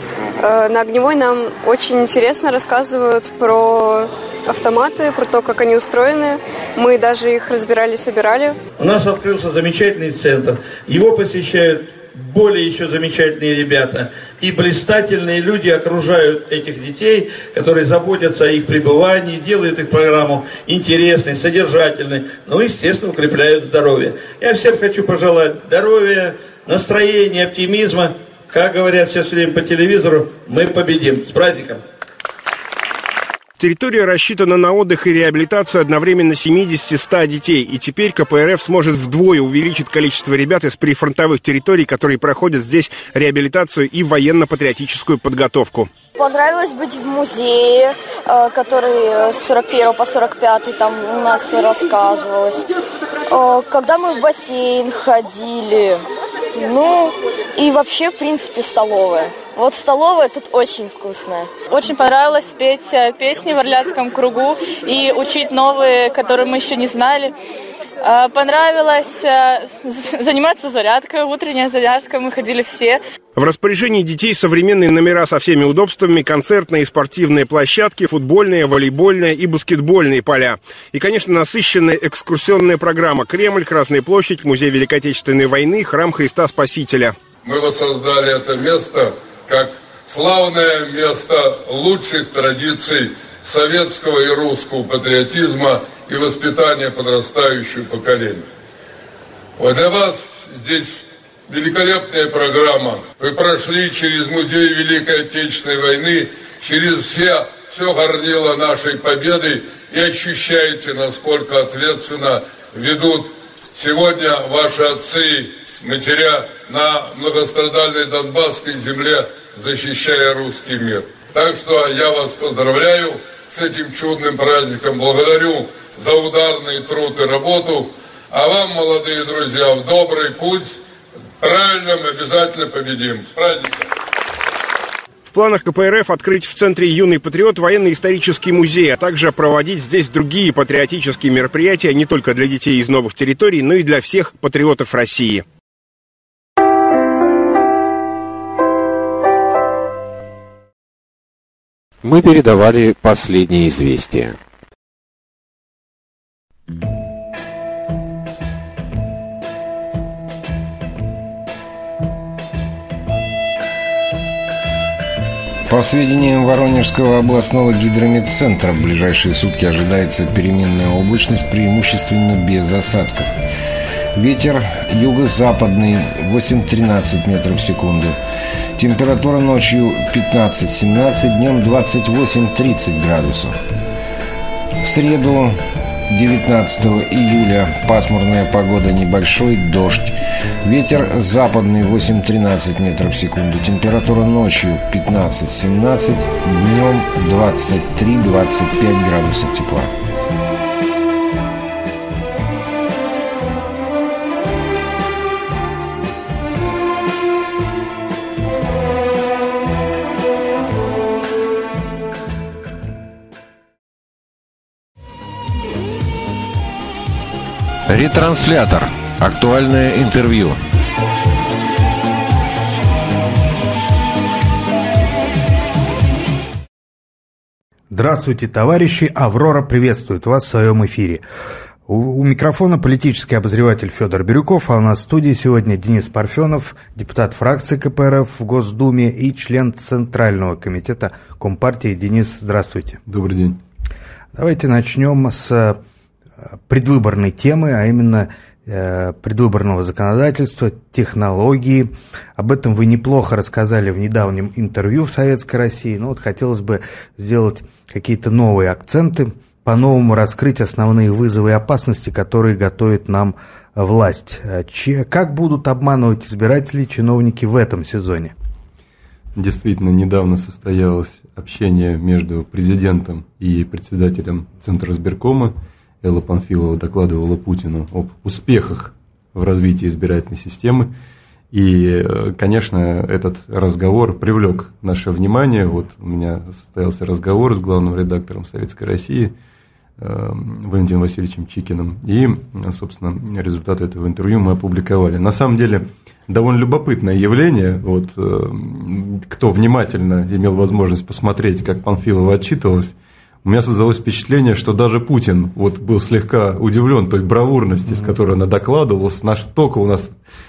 э, на огневой нам очень интересно рассказывают про автоматы, про то, как они устроены. Мы даже их разбирали, собирали. У нас открылся замечательный центр. Его посещают более еще замечательные ребята. И блистательные люди окружают этих детей, которые заботятся о их пребывании, делают их программу интересной, содержательной, ну и, естественно, укрепляют здоровье. Я всем хочу пожелать здоровья, настроения, оптимизма. Как говорят все время по телевизору, мы победим. С праздником! Территория рассчитана на отдых и реабилитацию одновременно 70-100 детей. И теперь КПРФ сможет вдвое увеличить количество ребят из прифронтовых территорий, которые проходят здесь реабилитацию и военно-патриотическую подготовку. Понравилось быть в музее, э, который с 41 по 45 там у нас рассказывалось. Э, когда мы в бассейн ходили, ну и вообще, в принципе, столовая. Вот столовая тут очень вкусная. Очень понравилось петь э, песни в Орляцком кругу и учить новые, которые мы еще не знали. Э, понравилось э, заниматься зарядкой, утренняя зарядка, мы ходили все. В распоряжении детей современные номера со всеми удобствами, концертные и спортивные площадки, футбольные, волейбольные и баскетбольные поля. И, конечно, насыщенная экскурсионная программа «Кремль», «Красная площадь», Музей Великой Отечественной войны, Храм Христа Спасителя. Мы воссоздали это место как славное место лучших традиций советского и русского патриотизма и воспитания подрастающего поколения. Вот для вас здесь великолепная программа. Вы прошли через музей Великой Отечественной войны, через все, все горнило нашей победы и ощущаете, насколько ответственно ведут сегодня ваши отцы, матеря на многострадальной Донбасской земле защищая русский мир. Так что я вас поздравляю с этим чудным праздником. Благодарю за ударный труд и работу. А вам, молодые друзья, в добрый путь. Правильно, мы обязательно победим. С праздником! В планах КПРФ открыть в центре «Юный патриот» военно-исторический музей, а также проводить здесь другие патриотические мероприятия не только для детей из новых территорий, но и для всех патриотов России. Мы передавали последние известия. По сведениям Воронежского областного гидрометцентра, в ближайшие сутки ожидается переменная облачность, преимущественно без осадков. Ветер юго-западный 8-13 метров в секунду. Температура ночью 15-17, днем 28-30 градусов. В среду 19 июля пасмурная погода, небольшой дождь. Ветер западный 8-13 метров в секунду. Температура ночью 15-17, днем 23-25 градусов тепла. Ретранслятор. Актуальное интервью. Здравствуйте, товарищи! Аврора приветствует вас в своем эфире. У, у микрофона политический обозреватель Федор Бирюков, а у нас в студии сегодня Денис Парфенов, депутат фракции КПРФ в Госдуме и член Центрального комитета Компартии. Денис, здравствуйте. Добрый день. Давайте начнем с предвыборной темы, а именно э, предвыборного законодательства, технологии. Об этом вы неплохо рассказали в недавнем интервью в Советской России. Но вот хотелось бы сделать какие-то новые акценты, по-новому раскрыть основные вызовы и опасности, которые готовит нам власть. Че, как будут обманывать избирателей чиновники в этом сезоне? Действительно, недавно состоялось общение между президентом и председателем Центра сберкома Элла Панфилова докладывала Путину об успехах в развитии избирательной системы. И, э, конечно, этот разговор привлек наше внимание. Вот у меня состоялся разговор с главным редактором Советской России э, Валентином Васильевичем Чикиным. И, собственно, результаты этого интервью мы опубликовали. На самом деле, довольно любопытное явление. Вот, э, кто внимательно имел возможность посмотреть, как Панфилова отчитывалась, у меня создалось впечатление, что даже Путин вот был слегка удивлен той бравурности, с которой она докладывала, настолько у нас